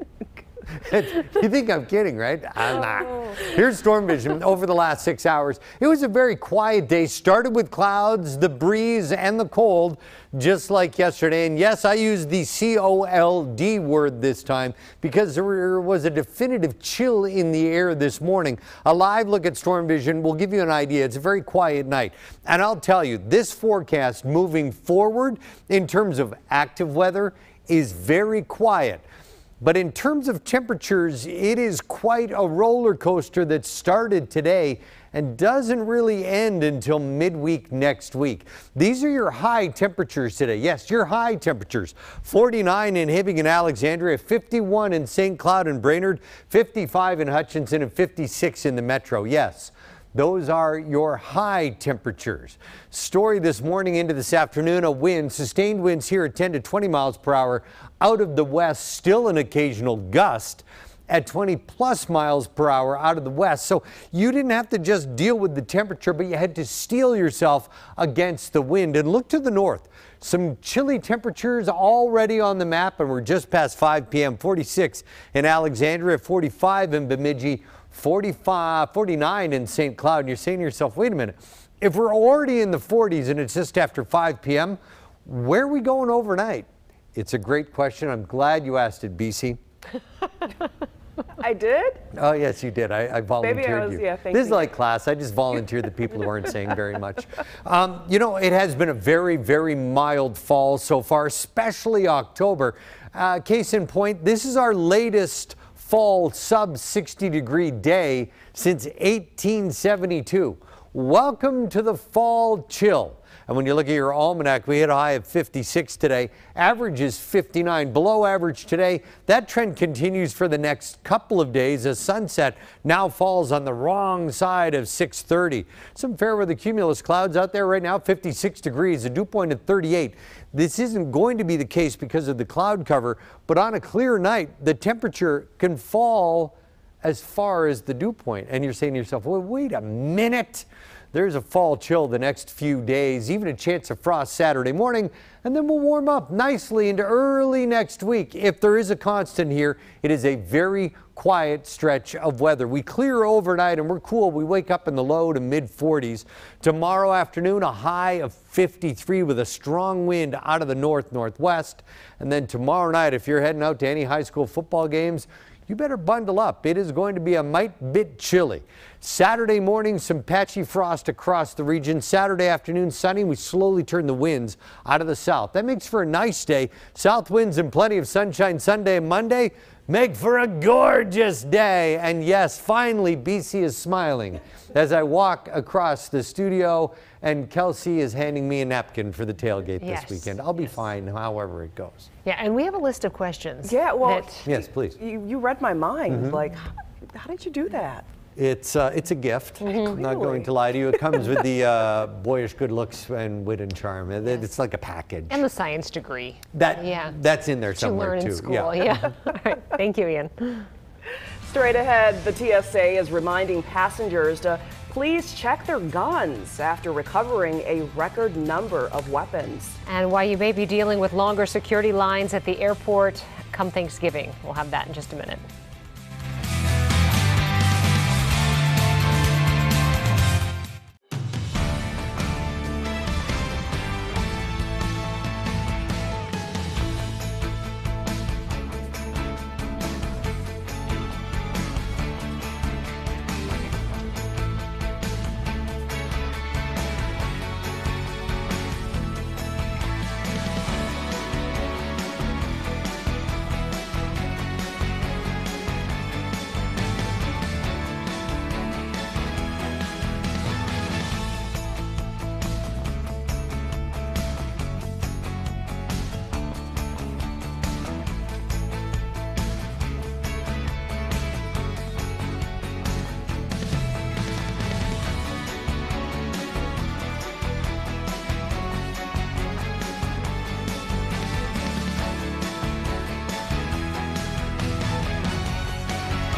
you think I'm kidding, right? I'm not. Here's Storm Vision over the last six hours. It was a very quiet day. Started with clouds, the breeze, and the cold, just like yesterday. And yes, I used the C O L D word this time because there was a definitive chill in the air this morning. A live look at Storm Vision will give you an idea. It's a very quiet night. And I'll tell you, this forecast moving forward in terms of active weather is very quiet. But in terms of temperatures, it is quite a roller coaster that started today and doesn't really end until midweek next week. These are your high temperatures today. Yes, your high temperatures. 49 in Hibbing and Alexandria, 51 in St. Cloud and Brainerd, 55 in Hutchinson, and 56 in the metro. Yes. Those are your high temperatures. Story this morning into this afternoon, a wind, sustained winds here at 10 to 20 miles per hour out of the west, still an occasional gust at 20 plus miles per hour out of the west. So you didn't have to just deal with the temperature, but you had to steel yourself against the wind and look to the north. Some chilly temperatures already on the map, and we're just past 5 p.m. 46 in Alexandria, 45 in Bemidji, 45, 49 in St. Cloud. And you're saying to yourself, wait a minute, if we're already in the 40s and it's just after 5 p.m., where are we going overnight? It's a great question. I'm glad you asked it, BC. I did? Oh, yes, you did. I, I volunteered was- you. yeah, thank this is like class. I just volunteered the people who aren't saying very much. Um, you know, it has been a very, very mild fall so far, especially October. Uh, case in point, this is our latest fall sub 60 degree day since 1872. Welcome to the fall chill. And when you look at your almanac, we hit a high of 56 today. Average is 59, below average today. That trend continues for the next couple of days as sunset now falls on the wrong side of 630. Some fair weather cumulus clouds out there right now, 56 degrees, a dew point at 38. This isn't going to be the case because of the cloud cover, but on a clear night, the temperature can fall as far as the dew point. And you're saying to yourself, well, wait a minute. There's a fall chill the next few days, even a chance of frost Saturday morning, and then we'll warm up nicely into early next week. If there is a constant here, it is a very quiet stretch of weather. We clear overnight and we're cool. We wake up in the low to mid 40s. Tomorrow afternoon, a high of 53 with a strong wind out of the north northwest. And then tomorrow night, if you're heading out to any high school football games, you better bundle up. It is going to be a mite bit chilly. Saturday morning, some patchy frost across the region. Saturday afternoon, sunny. We slowly turn the winds out of the south. That makes for a nice day. South winds and plenty of sunshine Sunday and Monday make for a gorgeous day. And yes, finally, BC is smiling as I walk across the studio and Kelsey is handing me a napkin for the tailgate Yes. this weekend. I'll be fine however it goes. Yeah, and we have a list of questions. Yeah, well, that- Yes, please. you, you read my mind. Mm-hmm. Like, how, how did you do that? It's uh, it's a gift. I'm not going to lie to you. It comes with the uh, boyish good looks and wit and charm. It- It's like a package. and the science degree. That yeah. that's in there to somewhere learn too. in school. Yeah. All right. Thank you, Ian. Straight ahead, the TSA is reminding passengers to please check their guns after recovering a record number of weapons. And why you may be dealing with longer security lines at the airport come Thanksgiving. We'll have that in just a minute.